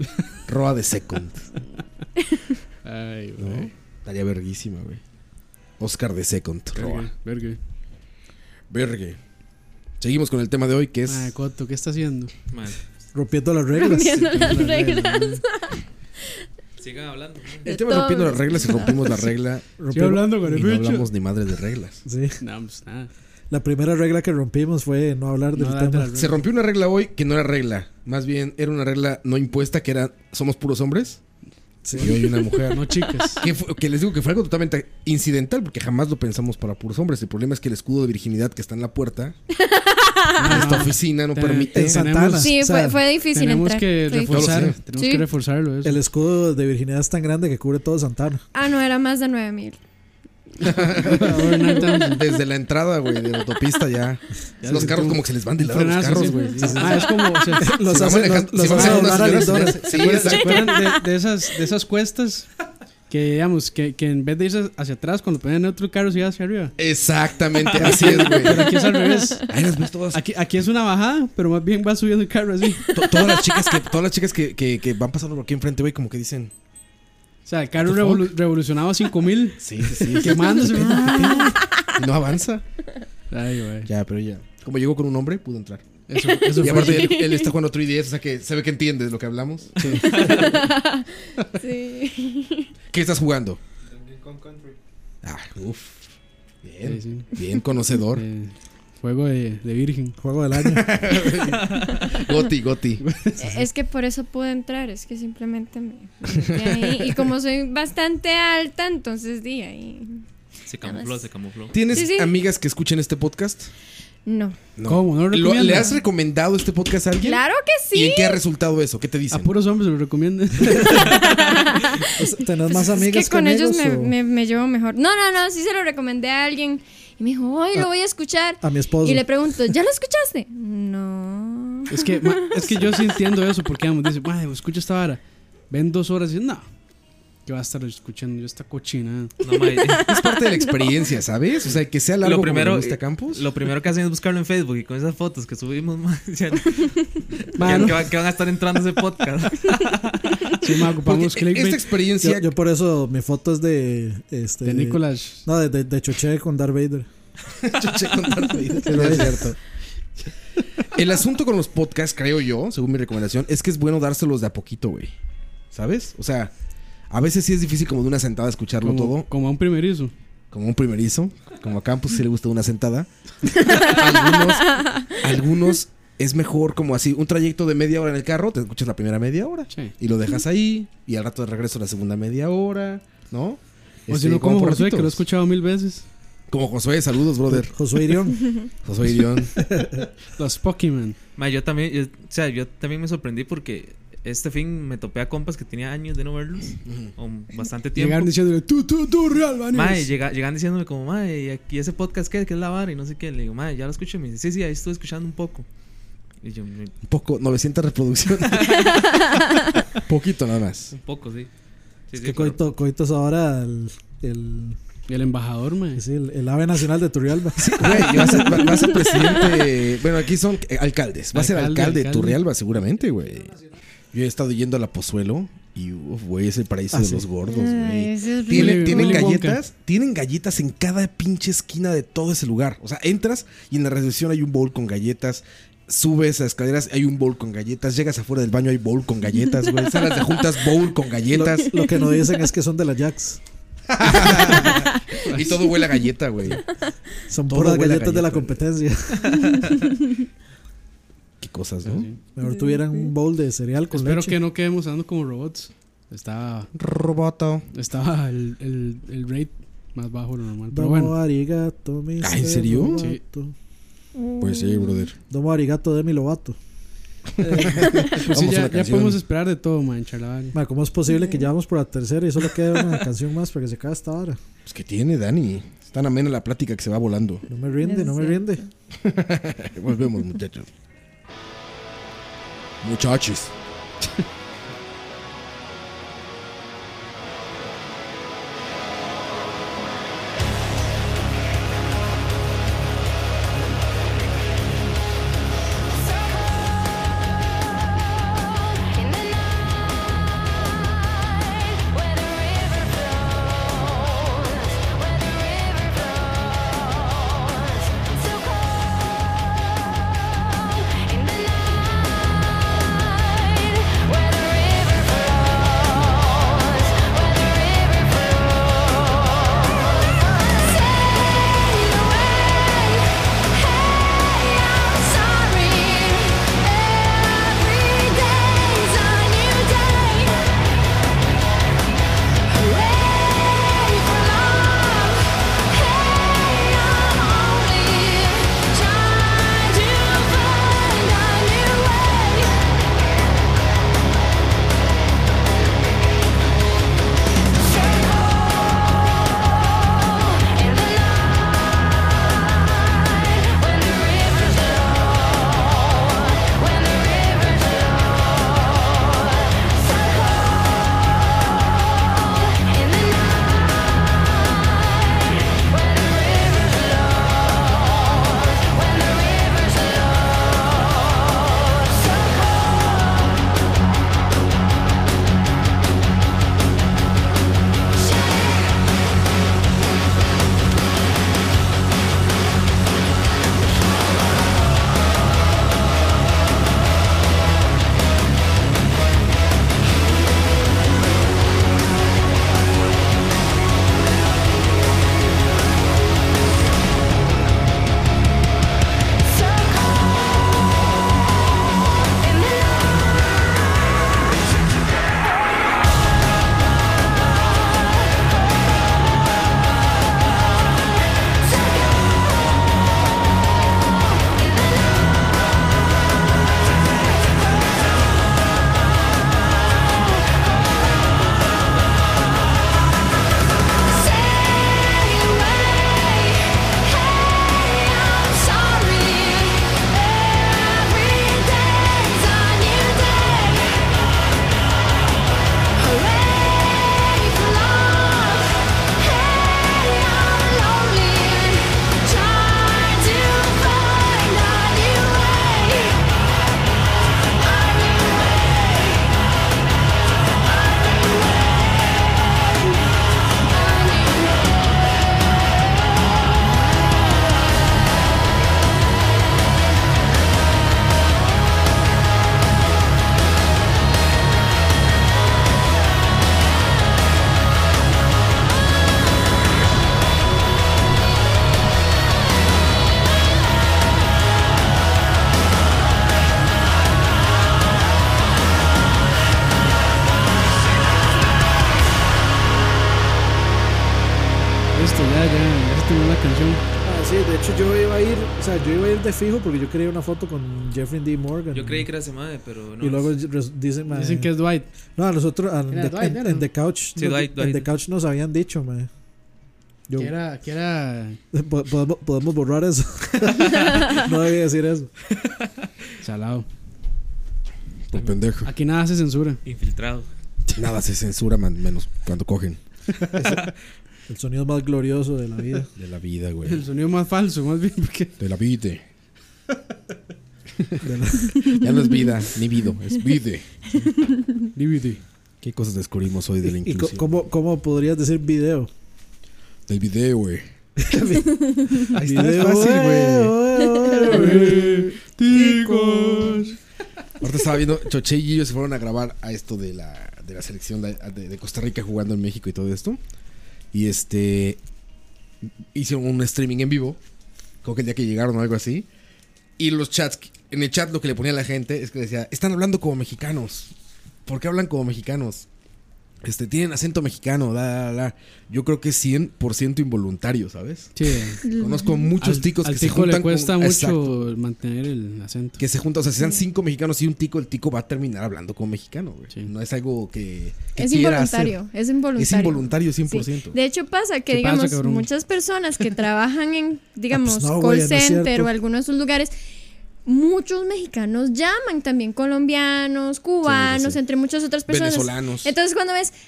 Roa de second. Ay, ¿No? Estaría verguísima, güey. Oscar de second, Roa. Vergue. Vergue. Seguimos con el tema de hoy que Ah, es. Ay, Coto, ¿qué está haciendo? Rompiendo las reglas. Rompiendo las reglas. Sigan hablando. El tema es rompiendo las reglas y rompimos la regla. Rompiendo- hablando con el y no bicho. hablamos ni madre de reglas. Sí. No, pues nada. La primera regla que rompimos fue no hablar del tema. Se rompió una regla hoy que no era regla. Más bien era una regla no impuesta que era somos puros hombres. Sí. Y hoy una mujer. No chicas. Que, fue- que les digo que fue algo totalmente incidental porque jamás lo pensamos para puros hombres. El problema es que el escudo de virginidad que está en la puerta de esta oficina no Te- permite. en Santana. Sí, O sea, fue, fue difícil tenemos entrar. que Fue difícil. reforzar, Sí. tenemos que reforzarlo. Eso. El escudo de virginidad es tan grande que cubre todo Santana. Ah, no, era más de 9000. Desde la entrada, güey, de la autopista ya. Ya los se carros tuvo- como que se les van de lado a los Frenazo, carros, sí. güey. Sí, sí. Ah, es como, o sea, los va hace- manejando- los- si los va hace manejando doblar una al señora, lindor. se le hace- ¿Se Sí, acuerdan, se exacto. acuerdan de, de esas, de esas cuestas que, digamos, que, que en vez de irse hacia atrás, cuando ponían otro carro, se iba hacia arriba? Exactamente, así es, güey. Pero aquí es al revés. Ahí las ves todas. Aquí, aquí es una bajada, pero más bien va subiendo el carro así. To- Todas las chicas que, todas las chicas que, que- que van pasando por aquí enfrente, güey, como que dicen. O sea, el carro revolu revolucionado 5000. Sí, sí, sí. Quemándose. Y no avanza. Ay, güey. Ya, pero ya. Como llegó con un hombre, pudo entrar. Eso, eso y fue. aparte, él, él está jugando 3DS, o sea que se ve que entiendes lo que hablamos. Sí. ¿Qué estás jugando? Ah, uff. Bien. Sí, sí. Bien conocedor. Eh, juego de, de virgen. Juego del año. Goti, Goti. E-, Es que por eso pude entrar, es que simplemente me metí ahí. Y como soy bastante alta, entonces di ahí. Se camufló, se camufló. ¿Tienes Sí, sí. amigas que escuchen este podcast? No. No. ¿Cómo? ¿No lo ¿Lo- ¿Le recomiendas? has recomendado este podcast a alguien? Claro que sí. ¿Y en qué ha resultado eso? ¿Qué te A dicen? puros hombres se lo recomiendan. O sea, Pues, ¿Tenés más Pues Es amigas que que con ellos me, amigos o- me- me llevo mejor. No, no, no, sí se lo recomendé a alguien. Y me dijo, hoy lo voy a escuchar. A mi esposo. Y le pregunto, ¿ya lo escuchaste? No. Es que, ma- es que yo sí entiendo eso, porque digamos, dice, madre, escucha esta vara. Ven dos horas y dicen, no. que va a estar escuchando yo esta cochina. mae. Es parte de la experiencia, ¿sabes? O sea, que sea largo Lo como le primero, eh, gusta a Campos. lo primero que hacen es buscarlo en Facebook y con esas fotos que subimos, mae, ya- Mano. ya que, va- que van a estar entrando a ese podcast. Sí, ma, ocupamos Porque clickbait. este esta Yo, yo por eso mi foto es de. Este, De Nicolas. No, de, de, de Choché con Darth Vader. Choché con Darth Vader. Sí, no es cierto. El asunto con los podcasts, creo yo, según mi recomendación, es que es bueno dárselos de a poquito, güey. ¿Sabes? O sea, a veces sí es difícil como de una sentada escucharlo Como- todo. Como a un primerizo. Como un primerizo. Como a Campos sí le gusta una sentada. algunos, algunos es mejor como así, un trayecto de media hora en el carro, te escuchas la primera media hora. Y lo dejas ahí, y al rato de regreso la segunda media hora, ¿no? O Este, si no, como por Josué, que lo he ratitos. escuchado mil veces. Como Josué, saludos, brother. Josué Irión. Josué Irión. Los Pokémon. Ma, yo también, yo- o sea, yo también me sorprendí porque este fin me topé a compas que tenía años de no verlos, o bastante tiempo. Llegaron diciéndole, tú, tú, tú, Real Madrid". Mae, llega, llegan diciéndome como, mae, ¿y aquí ese podcast qué? ¿Qué es la vara? Y no sé qué. Le digo, mae, ya lo escuché. Y me dice, sí, sí, ahí estuve escuchando un poco. Y yo, "Mm, Un poco, 900 reproducciones. Poquito nada más. un poco, sí. Sí, es sí, que claro. Coito, Coito es ahora el. El, embajador, man. Sí, el, el ave nacional de Turrialba. Sí, Güey, va a ser, va- va a ser presidente. Bueno, aquí son eh, alcaldes. Va a ser Alcalde, alcalde, de alcalde. Turrialba, seguramente, güey. Yo he estado yendo a la Pozuelo y, uf, güey, es el paraíso Ah, de sí. los gordos, Ay, güey. ese es Tienen, Willy- tienen Willy Wonka. galletas, tienen galletas en cada pinche esquina de todo ese lugar. O sea, entras y en la recepción hay un bowl con galletas. Subes a escaleras, hay un bowl con galletas. Llegas afuera del baño, hay bowl con galletas, güey. Salas de juntas, bowl con galletas. Lo, lo que nos dicen es que son de la Jax. Y todo huele a galleta, güey. Son Todo puras huele a galletas de la galleta, competencia. Qué cosas, ¿no? Mejor tuvieran un bowl de cereal con Espero leche. que no quedemos andando como robots. Estaba. Roboto. Estaba el, el, el rate más bajo de lo normal. Pero Domo bueno. arigato, mi Ah, ¿en serio? Sí. Sí. Pues sí, brother. Domo arigato de mi lobato. Pues sí, ya, ya podemos esperar de todo, man, charlavaria. Ma, ¿Cómo es posible que ya vamos por la tercera y solo queda una canción más para que se acabe esta hora? Pues que tiene, Dani. Es tan amena la plática que se va volando. No me rinde, no me Es rinde. Volvemos, muchachos. Muchachos. Where the Ah, yo iba a ir, o sea, yo iba a ir de fijo porque yo quería una foto con Jeffrey D. Morgan. Yo creí que era ese madre, pero no. y luego res- dicen, mae, Dicen que es Dwight. No, a nosotros al- Era de- Dwight, en, era. en The Couch, Sí, no- Dwight, en Dwight. The Couch nos habían dicho, mae. Yo- Que era, que era. Po- podemos, podemos borrar eso. no debía decir eso. Salado. Por pendejo. Aquí nada se censura. Infiltrado. Nada se censura, man, menos cuando cogen. El sonido más glorioso de la vida. De la vida, güey. El sonido más falso, más bien. Porque... De la vida. Ya no es vida, ni vido, es vide. DVD. ¿Qué cosas descubrimos hoy de la ¿Y co- inclusión? cómo, cómo podrías decir video? Del video, güey. Ahí está, es fácil, güey. Ticos. Ahorita estaba viendo, Choche y ellos se fueron a grabar a esto de la, de la selección de, de- de Costa Rica jugando en México y todo esto. Y este. Hicieron un streaming en vivo. Creo que el día que llegaron o algo así. Y los chats. En el chat lo que le ponía a la gente es que decía: Están hablando como mexicanos. ¿Por qué hablan como mexicanos? Este, tienen acento mexicano, la, la, la, la. Yo creo que es 100% involuntario, ¿sabes? Conozco muchos Al- ticos al que se tico juntan le cuesta con- mucho Exacto. mantener el acento. Que se junta, o sea, si sean cinco mexicanos y un tico, el tico va a terminar hablando como mexicano, güey. No es algo que, que Es quiera hacer. involuntario, es involuntario. Es involuntario 100%. Sí. De hecho pasa que ¿Qué pasa, digamos cabrón? muchas personas que trabajan en digamos Ah, pues no, call güey, no es center cierto. o algunos de esos lugares muchos mexicanos llaman también colombianos, cubanos, sí. entre muchas otras personas. Venezolanos. Entonces cuando ves